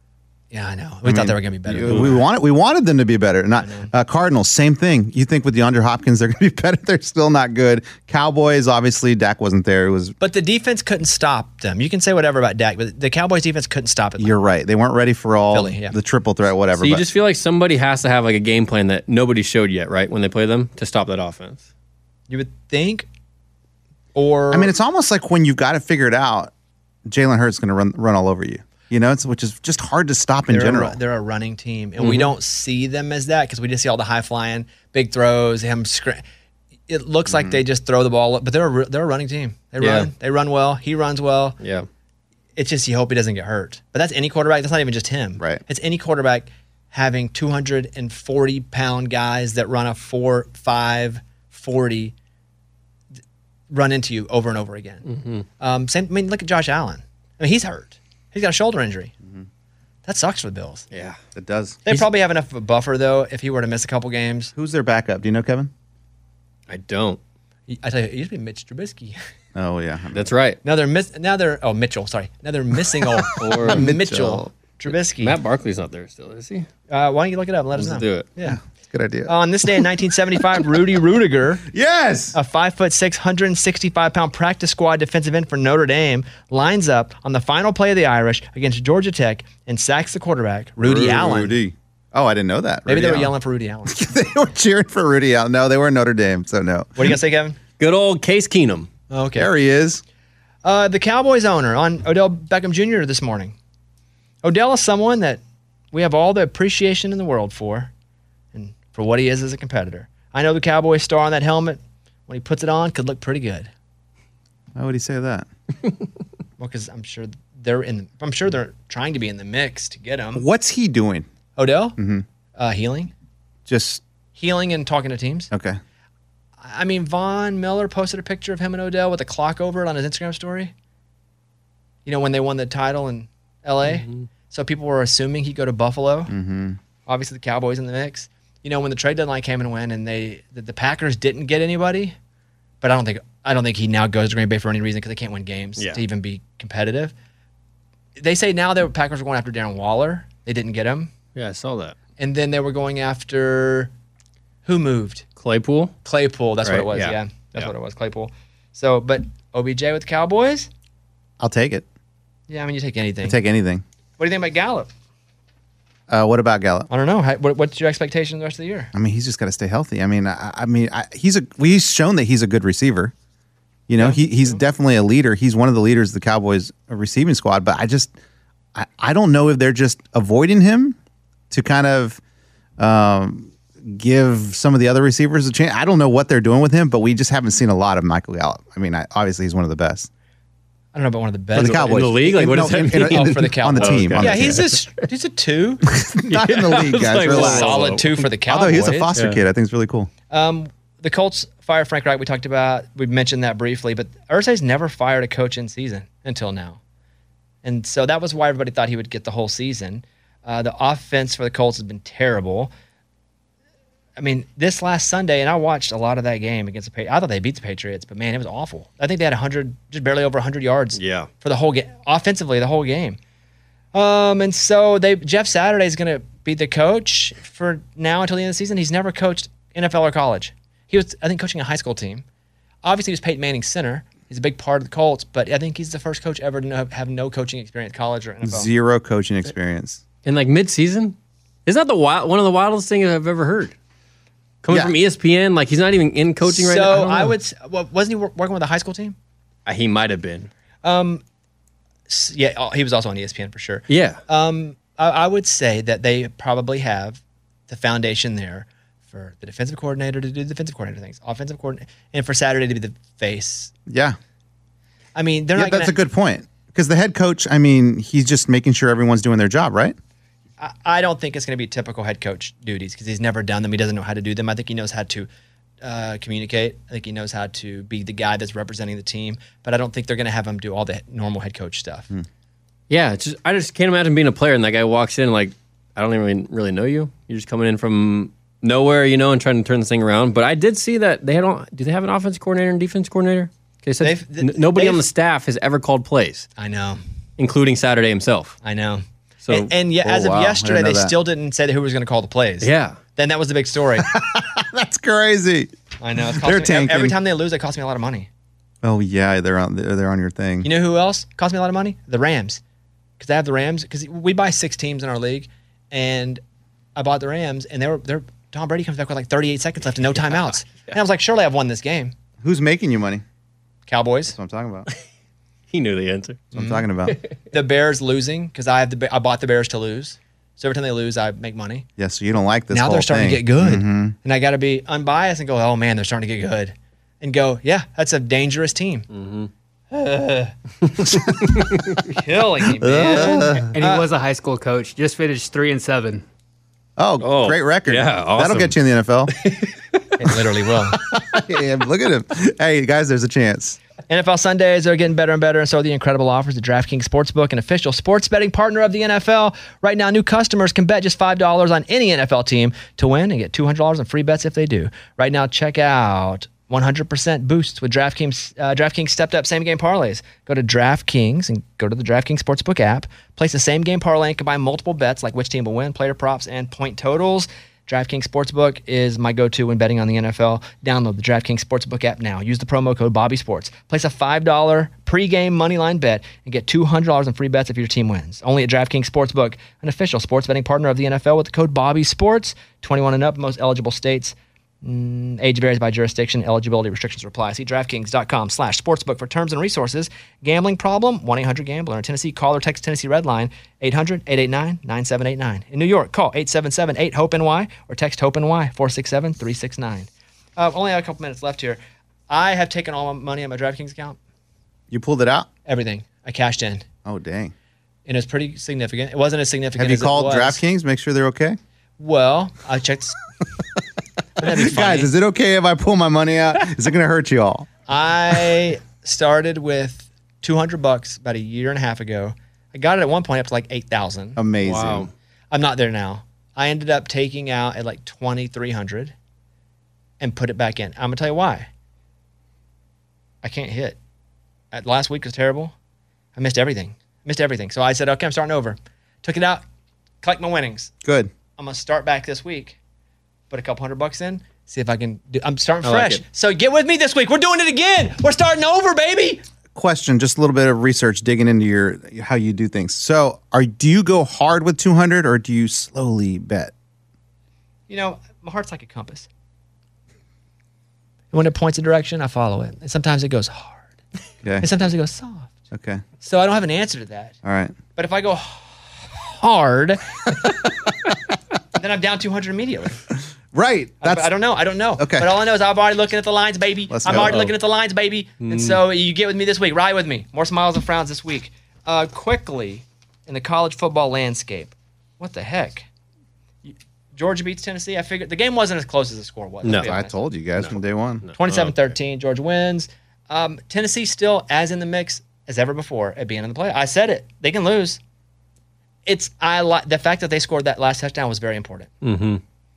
Yeah, I know. We thought they were going to be better. We we wanted we wanted them to be better. Not uh, Cardinals, same thing. You think with DeAndre Hopkins they're going to be better? They're still not good. Cowboys, obviously, Dak wasn't there. It was But the defense couldn't stop them. You can say whatever about Dak, but the Cowboys defense couldn't stop it. you're right. They weren't ready for all Philly, yeah. the triple threat, whatever. So you but just feel like somebody has to have like a game plan that nobody showed yet, right? When they play them to stop that offense. You would think. Or I mean, it's almost like when you've got it figured out, Jalen Hurts going to run run all over you. You know, it's which is just hard to stop in they're general. A, they're a running team, and we Mm-hmm. don't see them as that because we just see all the high flying, big throws. Him scr- It looks Mm-hmm. like they just throw the ball, up, but they're a, ru- they're a running team. They Yeah. run, they run well. He runs well. Yeah. It's just you hope he doesn't get hurt. But that's any quarterback. That's not even just him. Right. It's any quarterback having 240 pound guys that run a four five 40 th- run into you over and over again. Mm-hmm. Um, same, I mean, look at Josh Allen. I mean, he's hurt. He's got a shoulder injury. That sucks for the Bills. Mm-hmm. Yeah. it does. They probably have enough of a buffer though. If he were to miss a couple games, Who's their backup? Do you know Kevin? I don't. I tell you, it used to be Mitch Trubisky. Oh yeah, I mean, That's right. now they're miss. Now they're oh Mitchell. Sorry. Now they're missing old Or Mitchell. Mitchell. Trubisky. Matt Barkley's not there still, is he? Uh, why don't you look it up and let us know? Let's do it. Yeah. good idea. Uh, On this day in 1975, Rudy Rudiger, yes. a five foot six, 165 pound practice squad defensive end for Notre Dame, lines up on the final play of the Irish against Georgia Tech and sacks the quarterback Rudy, Allen. Rudy. Oh, I didn't know that. Maybe Rudy they were Allen. yelling for Rudy Allen. what they were cheering for Rudy Allen. No, they were Notre Dame, so no. are you gonna say, Kevin? Good old Case Keenum. Okay. There he is. Uh, the Cowboys owner on Odell Beckham Jr. this morning. Odell is someone that we have all the appreciation in the world for and for what he is as a competitor. I know the Cowboys star on that helmet, when he puts it on, could look pretty good. Why would he say that? Well, because I'm sure they're in. I'm sure they're trying to be in the mix to get him. What's he doing? Odell, uh, healing, Just healing, and talking to teams. okay. I mean, Von Miller posted a picture of him and Odell with a clock over it on his Instagram story. You know, when they won the title in LA. So people were assuming he'd go to Buffalo. Mm-hmm. Obviously, the Cowboys in the mix. You know, when the trade deadline came and went and they the, the Packers didn't get anybody, but I don't think I don't think he now goes to Green Bay for any reason because they can't win games Yeah. to even be competitive. They say now that Packers were going after Darren Waller. They didn't get him. Yeah, I saw that. And then they were going after who moved? Claypool. Claypool. That's what it Right, was. Yeah, yeah. that's Yeah. what it was. Claypool. So, but OBJ with the Cowboys. I'll take it. Yeah, I mean, you take anything. I'll take anything. what do you think about Gallup? Uh, what about Gallup? I don't know. How, what, what's your expectation the rest of the year? I mean, he's just got to stay healthy. I mean, I, I mean, I, he's a well, he's shown that he's a good receiver. You know, he he's definitely a leader. He's one of the leaders of the Cowboys receiving squad. But I just, I, I don't know if they're just avoiding him to kind of um, give some of the other receivers a chance. I don't know what they're doing with him, but we just haven't seen a lot of Michael Gallup. I mean, I, obviously he's one of the best. I don't know about one of the For best. the Cowboys. the league? Like, what does that mean? Oh, for the On the Cowboys. team. Okay. on the Yeah, team. he's a s- he's a two, not in the league, was guys. like, relax. wow. solid two for the Cowboys. Although he's a foster kid, I think it's really cool. Um, the Colts fire Frank Reich. We talked about. We mentioned that briefly, but Ursay's never fired a coach in season until now, and so that was why everybody thought he would get the whole season. Uh, the offense for the Colts has been terrible. I mean, this last Sunday, and I watched a lot of that game against the Patriots. I thought they beat the Patriots, but man, it was awful. I think they had 100, just barely over 100 yards. Yeah. For the whole game, offensively, the whole game. Um, and so they Jeff Saturday is going to be the coach for now until the end of the season. He's never coached NFL or college. He was, I think, coaching a high school team. Obviously, he was Peyton Manning's center. He's a big part of the Colts, but I think he's the first coach ever to know, have no coaching experience, college or NFL. Zero coaching experience. in like mid-season. Is that the wild, one of the wildest things I've ever heard? Coming Yeah. from E ESPN, like he's not even in coaching right so now. don't I, know. would. s- Well, wasn't he wor- working with a high school team? Uh, He might have been. S- Yeah, oh, he was also on ESPN for sure. Yeah. Um, I, I would say that they probably have the foundation there for the defensive coordinator to do the defensive coordinator things, offensive coordinator, and for Saturday to be the face. Yeah. I mean, they're Yeah, not. that's gonna, a good point. Because the head coach, I mean, he's just making sure everyone's doing their job, right? I don't think it's going to be typical head coach duties because he's never done them. He doesn't know how to do them. I think he knows how to uh, communicate. I think he knows how to be the guy that's representing the team. But I don't think they're going to have him do all the normal head coach stuff. Hmm. yeah. It's just, I just can't imagine being a player and that guy walks in like, I don't even really know you. You're just coming in from nowhere, you know, and trying to turn this thing around. But I did see that they don't. Do they have an offense coordinator and defense coordinator? Okay, so They've- n- nobody they've- on the staff has ever called plays, I know. including Saturday himself. I know. So- and, and yeah, Oh, as of wow. I didn't yesterday, know they that. still didn't say who was going to call the plays. Yeah. Then that was the big story. That's crazy. I know. It's They're cost me, ev- every tanking. time they lose, it costs me a lot of money. Oh yeah, they're on they're they're on your thing. You know who else cost me a lot of money? The Rams, because I have the Rams. Because we buy six teams in our league, and I bought the Rams, and they were they're Tom Brady comes back with like 38 seconds left and no timeouts, and I was like, surely I've won this game. Who's making you money? That's Cowboys, what I'm talking about. That's He knew the answer. what I'm talking about. the Bears losing because I have the Ba- I bought the Bears to lose, so every time they lose, I make money. Yeah, so you don't like this. now whole they're starting thing. Mm-hmm. to get good, and I got to be unbiased and go, oh man, they're starting to get good, and go, yeah, that's a dangerous team. Ugh. Killing me, man. And he was a high school coach. Just finished three and seven. Oh, Oh, great record. yeah, That'll awesome. get you in the NFL. It literally will. Yeah, look at him. Hey guys, there's a chance. NFL Sundays are getting better and better, and so are the incredible offers at DraftKings Sportsbook, an official sports betting partner of the NFL. Right now, new customers can bet just $5 on any NFL team to win and get $200 in free bets if they do. Right now, check out 100% boosts with DraftKings, uh, DraftKings stepped up same game parlays. Go to DraftKings and go to the DraftKings Sportsbook app, place a same game parlay, and combine multiple bets like which team will win, player props, and point totals. DraftKings Sportsbook is my go-to when betting on the NFL. Download the DraftKings Sportsbook app now. Use the promo code BobbySports. Place a $5 pregame moneyline bet and get $200 in free bets if your team wins. Only at DraftKings Sportsbook, an official sports betting partner of the NFL with the code BobbySports. 21 and up, most eligible states. Mm, Age varies by jurisdiction. Eligibility restrictions apply. See DraftKings.com slash sportsbook for terms and resources. Gambling problem? 1-800-GAMBLER. In Tennessee, call or text Tennessee Red Line 800-889-9789. In New York, call 877-8-HOPE-NY or text HOPE-NY 467-369. Uh, only have a couple minutes left here. I have taken all my money on my DraftKings account. You pulled it out. Everything. I cashed in. Oh dang. And it was pretty significant. It wasn't as significant Have you as it called was. DraftKings? Make sure they're okay. Well, I checked. That'd be funny. Guys, is it okay if I pull my money out? is it gonna hurt you all? I started with 200 bucks about a year and a half ago. I got it at one point up to like 8,000. Amazing. Wow. I'm not there now. I ended up taking out at like 2,300 and put it back in. I'm going to tell you why. I can't hit. At last week was terrible. I missed everything. Missed everything. So I said, okay, I'm starting over. Took it out, collect my winnings. Good. I'm gonna start back this week, put a couple hundred bucks in, see if I can do. I'm starting I like fresh. it. so get with me this week. We're doing it again. We're starting over, baby. Question, just a little bit of research digging into your how you do things. So are do you go hard with two hundred or do you slowly bet? You know, my heart's like a compass. When it points a direction, I follow it. And sometimes it goes hard, Okay. and sometimes it goes soft. Okay. So I don't have an answer to that. All right. But if I go hard, then I'm down 200 immediately. Right. But I don't know. I don't know. Okay. But all I know is I'm already looking at the lines, baby. Let's I'm go. Hmm. already Uh-oh. looking at the lines, baby. And so you get with me this week. Ride with me. More smiles and frowns this week. Uh, quickly, in the college football landscape, what the heck? Georgia beats Tennessee. I figured the game wasn't as close as the score was. No. I'll be I honest. told you guys from day one. 27-13, Georgia wins. Um, Tennessee still as in the mix as ever before at being in the play. I said it. They can lose. It's I li- the fact that they scored that last touchdown was very important.